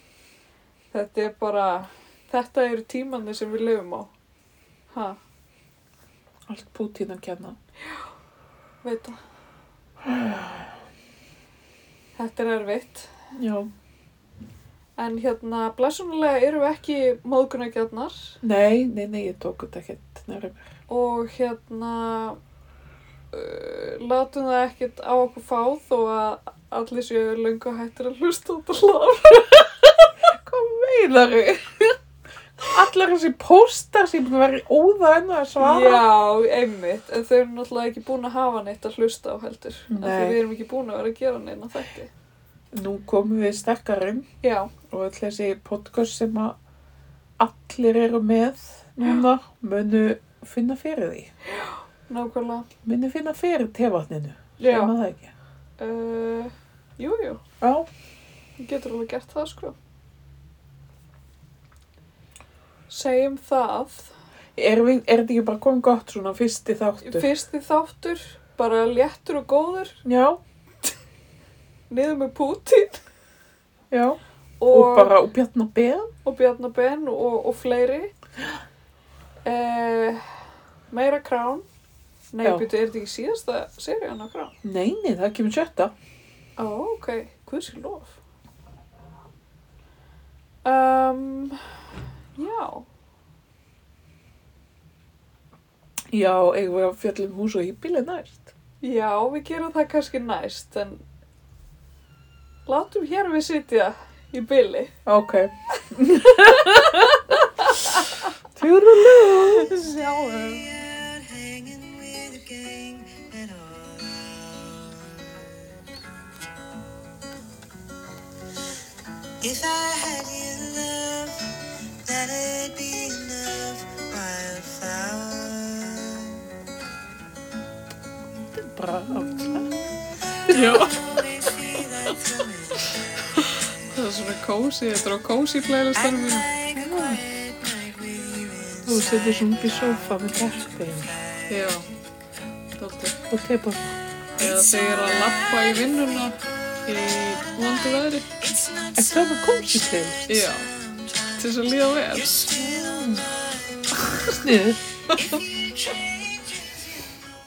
Þetta er bara, þetta eru tímanni sem við lifum á. Ha, Allt Pútín að kenna. veit það. Þetta er erfitt. Já. En hérna, blessunulega eru við ekki móðgunargjarnar Nei, nei, nei, ég tók þetta ekkert nærið mér. og hérna, uh, látum það ekkert á okkur fá þó að allir séu löngu hættir að hlusta út að hlá. Hvað meinar þau? Allar þessi póstar sem ég búin að vera í óða enn að svara. Já, einmitt. En þau eru náttúrulega ekki búin að hafa neitt að hlusta á heldur. Af því Nei. Við erum ekki búin að vera að gera neina þætti. Nú komum við sterkarinn Já. og öll þessi podcast sem að allir eru með núna munu finna fyrir því. Nákvæmlega. Munu finna fyrir tevatninu. Já. Sem að það ekki. Uh, jú, jú, Já. þú getur alveg gert það sko. Segjum það. Er, við, er þetta ekki bara komið gott svona fyrsti þáttur? Fyrsti þáttur, bara léttur og góður, Já, niður með Putin já. Og, og, bara og bjarna beðan. og Bjarnar Ben og, og fleiri. Uh, meira krán. Nei, Já. býttu, er þetta ekki síðasta serían á krán? Nei, nei, það kemur sjötta. Ó, ok, hvað sé lof? Um, já, Já, eigum við að fjalla um hús og hýbíli næst. Já, við gerum það kannski næst, en látum hér við sitja í byli. Ok. Tjúrulú. Sjáum. eh, out hanging with the gang and all. If I had your love, that'd be enough wildflower. Bara aftur. Já. Always see that coming. Það er svona kósi, þetta er á kósi playlistanum mínum. Like a quiet night with you Þú inside. setur svona upp í sófa með terpin Já, dálítið. og tepa. Eða þegar ég er að lappa í vinnuna í vondu veðri. It's not En það var kósi til. Já, til þess að líða vel. still Sniður. if you change.